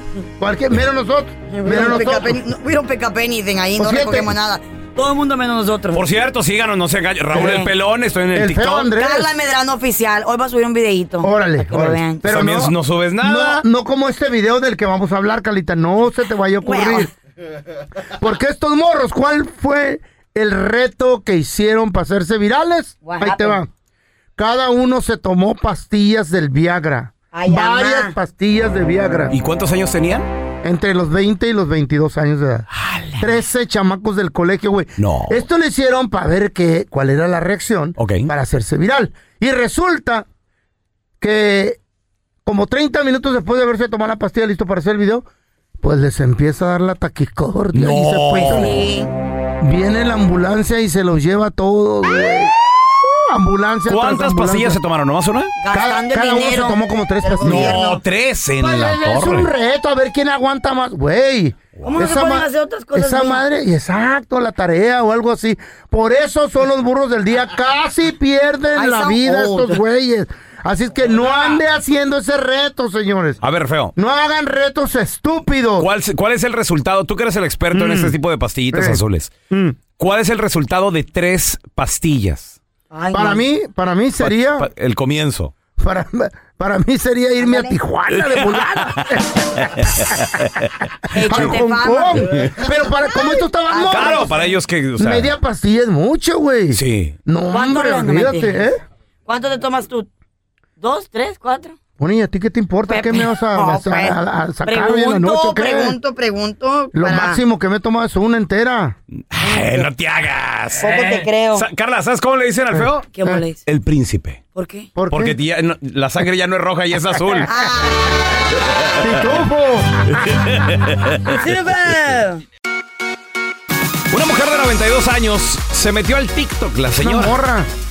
Cualquier, menos nosotros. We Menos don't pick nosotros. up any- no- we don't pick up anything ahí, Pues no fíjate. recogemos nada. Todo el mundo menos nosotros. Por cierto, síganos, no se engañen. Raúl Sí. el Pelón, estoy en el, El feo TikTok. Carla Medrano Oficial, hoy va a subir un videíto. Órale, lo órale. vean. También Pues no subes nada. No, no como este video del que vamos a hablar, Calita. No se te vaya a ocurrir. Porque estos morros, ¿cuál fue el reto que hicieron para hacerse virales? What Ahí te va. happened? Cada uno se tomó pastillas del Viagra. Ay, varias amá. pastillas de Viagra. ¿Y cuántos años tenían? Entre los 20 y los 22 años de edad. 13 chamacos del colegio, güey. No. Esto lo hicieron para ver qué, cuál era la reacción para hacerse viral. Y resulta que como 30 minutos después de haberse tomado la pastilla listo para hacer el video, pues les empieza a dar la taquicordia. Y se fue. Viene la ambulancia y se los lleva a todos, güey. Ambulancia. tras ¿Cuántas ambulancia. pastillas se tomaron? ¿Nomás una? Cada, cada uno se tomó como tres pastillas. No, tres en Pues, la es- es un torre. reto, a ver quién aguanta más, güey. ¿Cómo no se pueden hacer otras cosas esa bien? madre, exacto, la tarea o algo así. Por eso son los burros del día. Casi pierden I la sound vida old. estos güeyes. Así es que no ande haciendo ese reto, señores. A ver, feo. No hagan retos estúpidos. ¿Cuál, se- cuál es el resultado? Tú que eres el experto en Mm. este tipo de pastillitas Eh. azules. ¿Cuál es el resultado de tres pastillas? para no. mí, para mí sería, Pa- el comienzo. para, para mí sería irme a Tijuana de volada. Al Hong Kong. Pero para, como esto estaba morros, Claro, para ellos que. o sea, media pastilla es mucho, güey. Sí. No, Ah, ¿Cuánto hombre, le no me olvídate, digas? ¿eh? ¿Cuánto te tomas tú? ¿Dos, tres, cuatro? Bueno, ¿y a ti qué te importa? ¿Qué me vas a, No, vas a- pues, a- a sacar hoy en la noche? Pregunto, o qué? pregunto, pregunto. Lo para- máximo que me he tomado es una entera. Eh, no te hagas. Poco eh. te creo. Sa- Carla, ¿sabes cómo le dicen al feo? ¿Qué cómo le dicen? El príncipe. ¿Por qué? Porque ya no- la sangre ya no es roja y es azul. Ah, Una mujer de 92 años se metió al TikTok, la señora. Una morra.